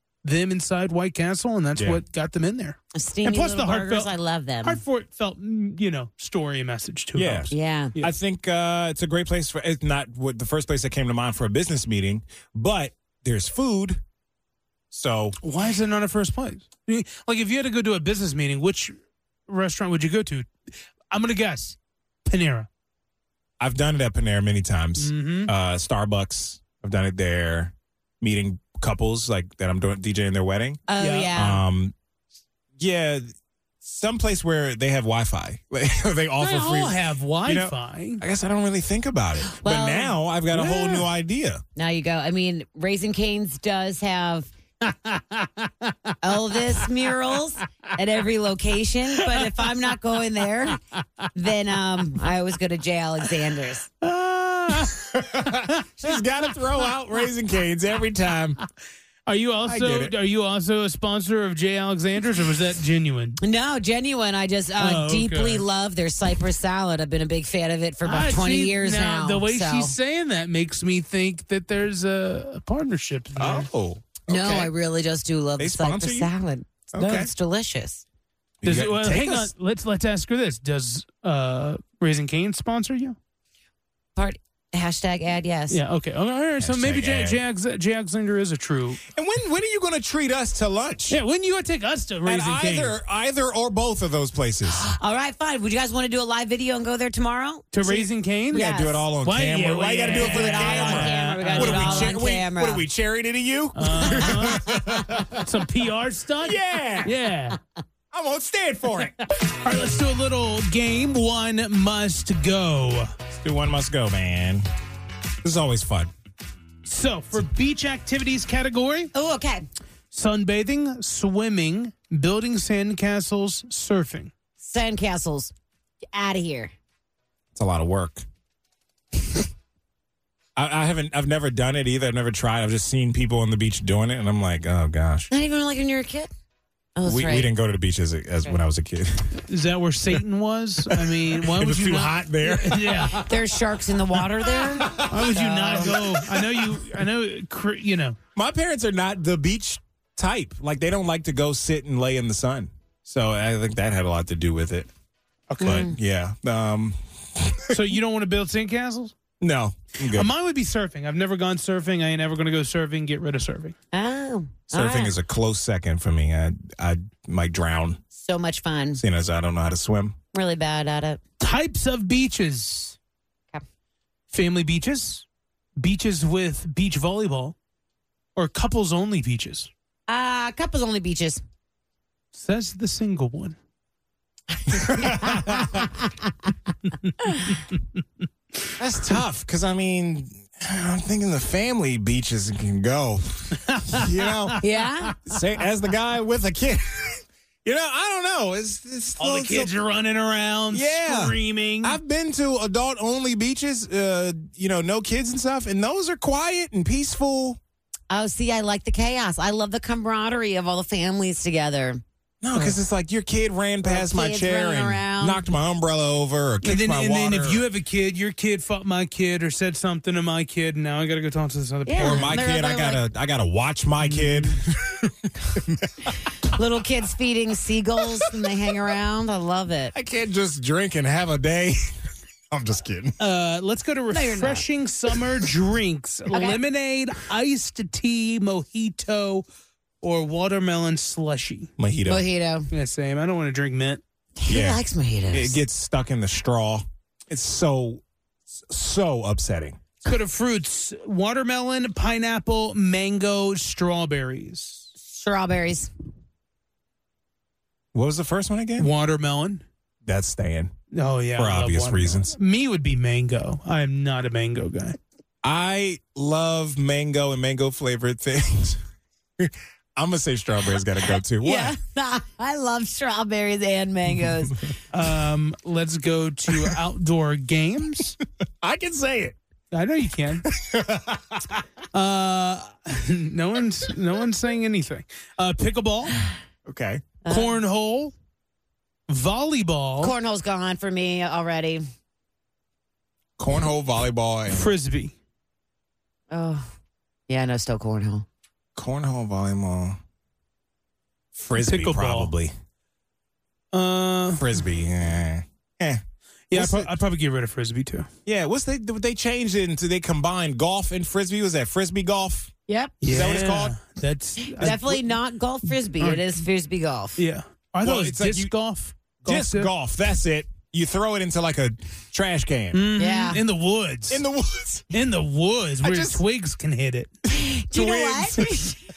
them inside White Castle, and that's Yeah. what got them in there. Steamy And plus little the heartfelt- burgers. I love them. Hartford felt, mm, you know, story and message to Yeah. helps. Um, yeah. Yeah. I think uh, it's a great place for it's not what the first place that came to mind for a business meeting, but there's food. So Why is it not a first place? I mean, Like, if you had to go to a business meeting, which restaurant would you go to? I'm gonna guess Panera. I've done it at Panera many times. Mm-hmm. Uh, Starbucks, I've done it there. Meeting couples like that I'm doing DJing their wedding. Oh Yeah. Uh-huh. yeah. Um, yeah, someplace where they have Wi-Fi. Like, they offer They all free. have Wi-Fi. I guess I don't really think about it, Well, but now I've got a whole yeah. new idea. Now you go. I mean, Raising Canes does have Elvis murals at every location, but if I'm not going there, then um, I always go to J. Alexander's. She's got to throw out raising canes every time. Are you get also it. are you also a sponsor of Jay Alexander's, or was that genuine? No, genuine. I just uh, Oh, okay. deeply love their Cypress salad. I've been a big fan of it for about Ah, 20 see, years now. The way so- she's saying that makes me think that there's a, a partnership. Oh, No, I really just do love They the sponsor Cypress you? salad. No, Okay. it's delicious. Does, You got- well, take hang us- on. Let's let's ask her this. Does uh, Raising Cane sponsor you? Part hashtag ad yes. Yeah. Okay. Oh, All right. So Hashtag maybe Jay, ad. Jay, Alex- Jay Alexander is a true. And when when are you going to treat us to lunch? Yeah. When you going to take us to At Raising Cane? either either or both of those places. All right, fine. Would you guys want to do a live video and go there tomorrow? To Raising Cane? We gotta do it all on Why- camera. yeah, Why you gotta do it for yeah, the do it all on camera? camera. We gotta what do it are we, all cha- on we- camera. what are we charity to you? Some PR stunt? Yeah. Yeah. I won't stand for it. All right. Let's do a little game. One must go. Let's do one must go, man. This is always fun. So for beach activities category. Oh, okay. Sunbathing, swimming, building sandcastles, surfing. Sandcastles. Out of here. It's a lot of work. I, I haven't. I've never done it either. I've never tried. I've just seen people on the beach doing it, and I'm like, oh gosh. Not even like when you're a kid. Oh, that's we, right. we didn't go to the beach as, a- as when I was a kid. Is that where Satan was? I mean, why it would was you too not- hot there. Yeah. There's sharks in the water there. Why would you not go? I know you. I know. cr- You know. My parents are not the beach type. Like they don't like to go sit and lay in the sun. So I think that had a lot to do with it. Okay. But yeah. Um, So you don't want to build sandcastles? no. I'm good. Uh, Mine would be surfing. I've never gone surfing. I ain't ever going to go surfing. Get rid of surfing. Oh. all Surfing right. is a close second for me. I I might drown, so much fun. seeing as I don't know how to swim. Really bad at it. Types of beaches. Family beaches, beaches with beach volleyball, or couples only beaches. Uh, couples only beaches. Says the single one. That's tough because I mean, I'm thinking the family beaches can go. You know, Yeah. say, as the guy with a kid. You know, I don't know. It's, it's All the it's- kids are running around, Yeah. screaming. Mm. I've been to adult only beaches, uh, you know, no kids and stuff, and those are quiet and peaceful. Oh, see, I like the chaos. I love the camaraderie of all the families together. No, because it's like your kid ran past my kids chair running and around. knocked my umbrella over or and kicked then, my and water. then if you have a kid, your kid fought my kid or said something to my kid, and now I got to go talk to this other Yeah. or parent. my They're- kid, I they're gotta, I gotta watch my kid. Mm. Little kids feeding seagulls and they hang around. I love it. I can't just drink and have a day. I'm just kidding. Uh, let's go to you're not. refreshing summer drinks: lemonade, iced tea, mojito, or watermelon slushy. Mojito. Mojito. Yeah, same. I don't want to drink mint. He Yeah. likes mojitos. It gets stuck in the straw. It's so, so upsetting. Let's go to fruits: watermelon, pineapple, mango, strawberries. Strawberries. What was the first one again? Watermelon. That's staying Oh yeah, for I love obvious watermelon. reasons. Me would be mango. I am not a mango guy. I love mango and mango flavored things. I'm gonna say strawberries gotta go too. What? Yeah. I love strawberries and mangoes. Um, let's go to outdoor games. I can say it. I know you can. Uh, no one's no one's saying anything. Uh, pickleball, Okay. Uh, cornhole, Oh. volleyball, Cornhole's gone for me already. Cornhole, volleyball, and frisbee. Oh. Yeah, no, still cornhole. cornhole, volleyball, frisbee, Pickleball. probably Uh, frisbee. Yeah. Eh. yeah, I'd, What's pro- the- I'd probably get rid of frisbee too. yeah. What's they? What they changed it into? They combined golf and frisbee. Was that frisbee golf? Yep. Is that what it's Yeah, called? That's Uh, Definitely not golf frisbee. It is frisbee golf. I, yeah. I thought Well, it was it's like disc you- golf. Disc golf. That's it. You throw it into like a trash can Mhm, Yeah. in the woods. in the woods. in the woods I where just- twigs can hit it. Do you know what?